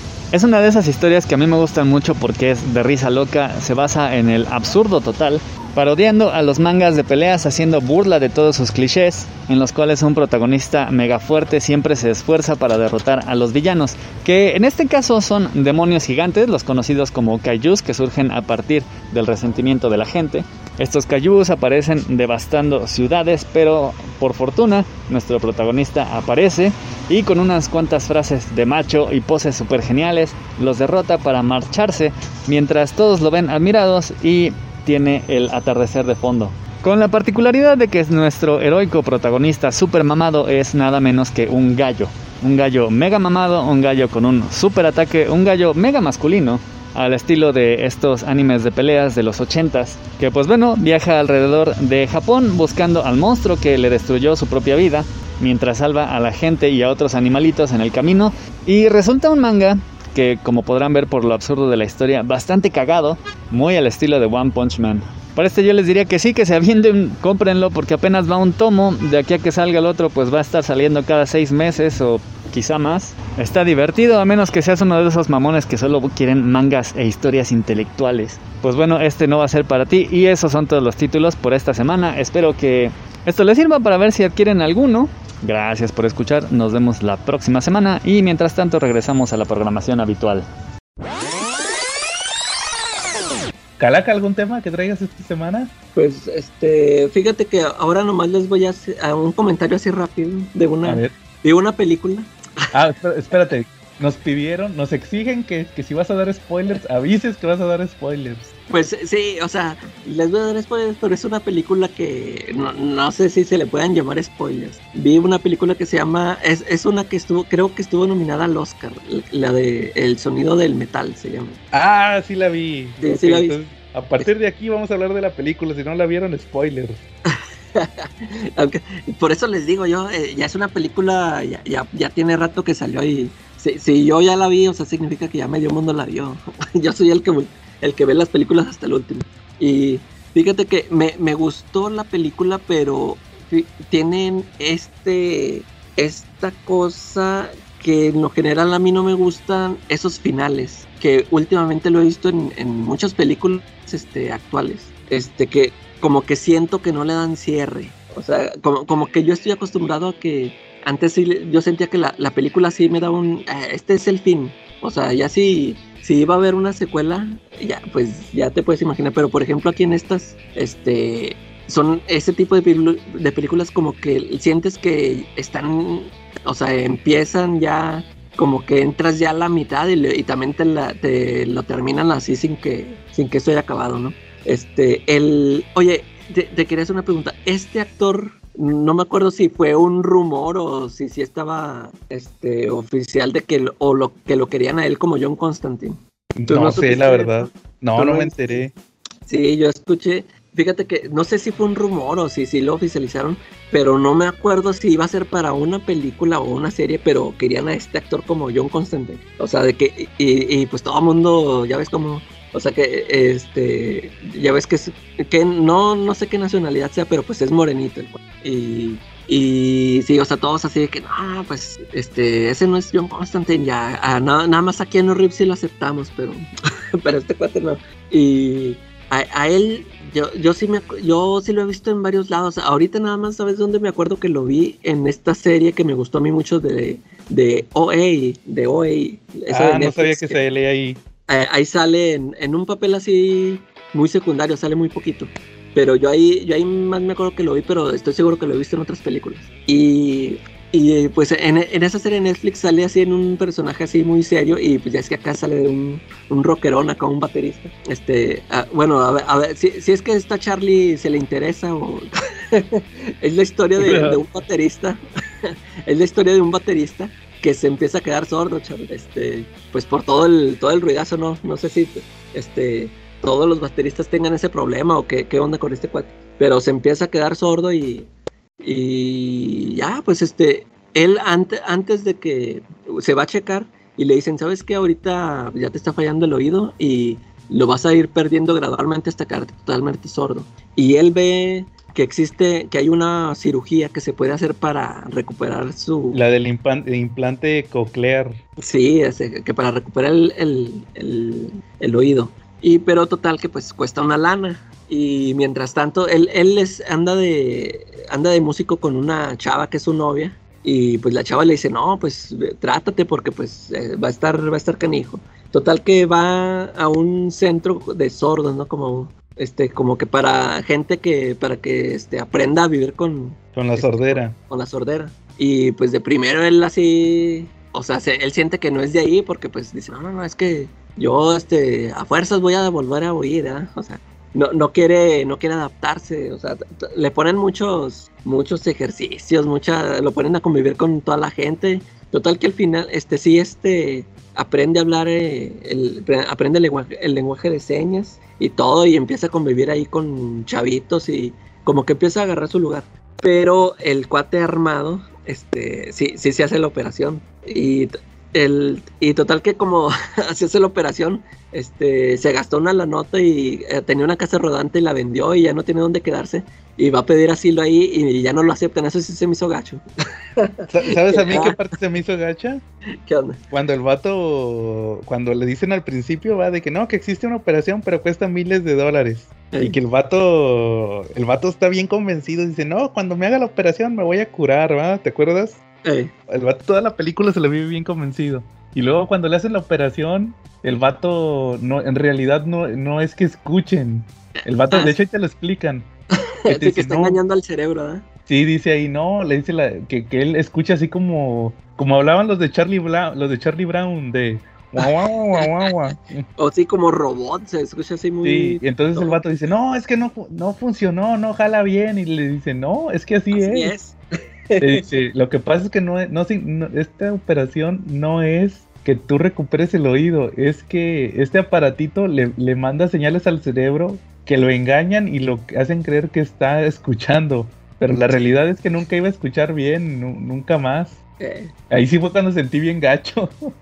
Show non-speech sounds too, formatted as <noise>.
es una de esas historias que a mí me gustan mucho porque es de risa loca, se basa en el absurdo total, parodiando a los mangas de peleas, haciendo burla de todos sus clichés, en los cuales un protagonista mega fuerte siempre se esfuerza para derrotar a los villanos, que en este caso son demonios gigantes, los conocidos como kaijus, que surgen a partir del resentimiento de la gente, estos cayús aparecen devastando ciudades, pero por fortuna nuestro protagonista aparece y con unas cuantas frases de macho y poses super geniales los derrota para marcharse mientras todos lo ven admirados y tiene el atardecer de fondo. Con la particularidad de que nuestro heroico protagonista super mamado es nada menos que un gallo. Un gallo mega mamado, un gallo con un super ataque, un gallo mega masculino al estilo de estos animes de peleas de los 80s, que pues bueno, viaja alrededor de Japón buscando al monstruo que le destruyó su propia vida, mientras salva a la gente y a otros animalitos en el camino, y resulta un manga que como podrán ver por lo absurdo de la historia, bastante cagado, muy al estilo de One Punch Man. Para este yo les diría que sí, que se avienten, cómprenlo porque apenas va un tomo, de aquí a que salga el otro pues va a estar saliendo cada seis meses o quizá más. Está divertido, a menos que seas uno de esos mamones que solo quieren mangas e historias intelectuales. Pues bueno, este no va a ser para ti y esos son todos los títulos por esta semana. Espero que esto les sirva para ver si adquieren alguno. Gracias por escuchar, nos vemos la próxima semana y mientras tanto regresamos a la programación habitual. Calaca, ¿algún tema que traigas esta semana? Pues, este, fíjate que ahora nomás les voy a hacer un comentario así rápido de una, de una película Ah, espérate. Nos pidieron, nos exigen que, si vas a dar spoilers, avises que vas a dar spoilers. Pues sí, o sea, les voy a dar spoilers, pero es una película que no, sé si se le puedan llamar spoilers. Vi una película que se llama, es, es una que estuvo, creo que estuvo nominada al Oscar, la de El sonido del metal se llama. Ah, sí la vi. Sí, la vi. a partir de aquí vamos a hablar de la película, si no la vieron, spoilers. <laughs> <laughs> Por eso les digo yo, eh, ya es una película, ya, tiene rato que salió y si, yo ya la vi, o sea, significa que ya medio mundo la vio. <laughs> yo soy el que, el que ve las películas hasta el último. Y fíjate que me, me gustó la película, pero tienen este, esta cosa que en lo general a mí no me gustan esos finales, que últimamente lo he visto en, en muchas películas este, actuales, este, que como que siento que no le dan cierre. O sea, como, que yo estoy acostumbrado a que antes sí, yo sentía que la, película sí me daba un, eh, este es el fin. O sea, ya sí, si iba a haber una secuela, ya, pues ya te puedes imaginar. Pero por ejemplo aquí en estas, este, son ese tipo de, de películas como que sientes que están, o sea, empiezan ya como que entras ya a la mitad y, también te, la, te, lo terminan así sin que, sin que esto haya acabado, ¿no? Este, el. Oye, te, quería hacer una pregunta. ¿Este actor no me acuerdo si fue un rumor o si sí estaba este oficial de que lo- o lo que lo querían a él como John Constantine. ¿Tú No, no sé, la verdad. No, ¿Tú no no me enteré. Sí, yo escuché, fíjate que no sé si fue un rumor o si sí lo oficializaron, pero no me acuerdo si iba a ser para una película o una serie, pero querían a este actor como John Constantine. O sea, de que, y, y pues todo el mundo, ya ves cómo, o sea que, este, ya ves que es, que no, no sé qué nacionalidad sea, pero pues es morenito el cual. Y, y sí, o sea, todos así de que, no, pues, este, ese no es John Constantine, ya, ah, nada, nada más aquí en los Rips sí lo aceptamos, pero, <laughs> pero este cuate no. Y a, a él, yo, yo sí me yo sí lo he visto en varios lados. Ahorita nada más, ¿sabes dónde me acuerdo que lo vi? En esta serie que me gustó a mí mucho de, de OA, de OA. esa de Ah, no sabía que se leía ahí. Eh, ahí sale en, en un papel así muy secundario, sale muy poquito. Pero yo ahí, yo ahí más me acuerdo que lo vi, pero estoy seguro que lo he visto en otras películas. Y, y pues en, en esa serie de Netflix sale así en un personaje así muy serio y pues ya es que acá sale un, un rockerón, acá un baterista. Este, ah, bueno, a ver, a ver, si, si es que esta Charlie se le interesa o... <laughs> es la historia de, de un baterista. <laughs> es la historia de un baterista que se empieza a quedar sordo. Este, pues por todo el, todo el ruidazo, ¿no? No sé si este, todos los bateristas tengan ese problema o qué, qué onda con este cuate. Pero se empieza a quedar sordo y, y ya, pues este, él ante- antes de que se va a checar y le dicen, ¿sabes qué? Ahorita ya te está fallando el oído y lo vas a ir perdiendo gradualmente hasta quedarte totalmente sordo. Y él ve que existe, que hay una cirugía que se puede hacer para recuperar su... La del el implante coclear. Sí, ese, que para recuperar el, el- el- el oído. Y pero total que pues cuesta una lana. Y mientras tanto, él, él es, anda de anda de músico con una chava que es su novia. Y pues la chava le dice, no, pues trátate porque pues eh, va a estar, va a estar canijo. Total que va a un centro de sordos, ¿no? Como este, como que para gente que, para que este, aprenda a vivir con, Con la sordera. con la sordera. Y pues de primero él así, o sea, se- él siente que no es de ahí porque pues dice, no, no, no, es que yo este, a fuerzas voy a volver a oír, ¿ah?". O sea, no, no quiere, no quiere adaptarse, o sea, le ponen muchos, muchos ejercicios, mucha, lo ponen a convivir con toda la gente. Total que al final, este sí, este, aprende a hablar, eh, el, pre- aprende el lenguaje, el lenguaje de señas y todo y empieza a convivir ahí con chavitos y como que empieza a agarrar su lugar. Pero el cuate armado, este, sí, sí se hace la operación. Y, el, y total que como <laughs> se hace la operación, este, se gastó una la nota y eh, tenía una casa rodante y la vendió y ya no tiene dónde quedarse. Y va a pedir asilo ahí y ya no lo aceptan. Eso sí se me hizo gacho. <laughs> Sa- ¿Sabes a mí qué parte se me hizo gacha? ¿Qué onda? Cuando el vato, cuando le dicen al principio, va de que no, que existe una operación, pero cuesta miles de dólares. Y que el vato, el vato está bien convencido, dice, no, cuando me haga la operación me voy a curar, ¿va? ¿Te acuerdas? Eh, El vato toda la película se lo vive bien convencido. Y luego cuando le hacen la operación, el vato no, en realidad no, no es que escuchen. El vato, Ah, de hecho, ahí te lo explican. <laughs> Que te sí, que dice, está "No". engañando al cerebro, ¿verdad? Sí, dice ahí, no, le dice la, que, que él escucha así como, como hablaban los de Charlie Brown, los de Charlie Brown, de guau, guau, guau, guau, guau. <laughs> O sí, como robot, se escucha así muy... Sí, y entonces el vato dice, no, es que no, no funcionó, no jala bien. Y le dice, no, es que así, Así es. es. <laughs> Lo que pasa es que no, no, no- esta operación no es que tú recuperes el oído, es que este aparatito le, le manda señales al cerebro que lo engañan y lo hacen creer que está escuchando. Pero la realidad es que nunca iba a escuchar bien, nu- nunca más. Eh, Ahí sí fue cuando sentí bien gacho.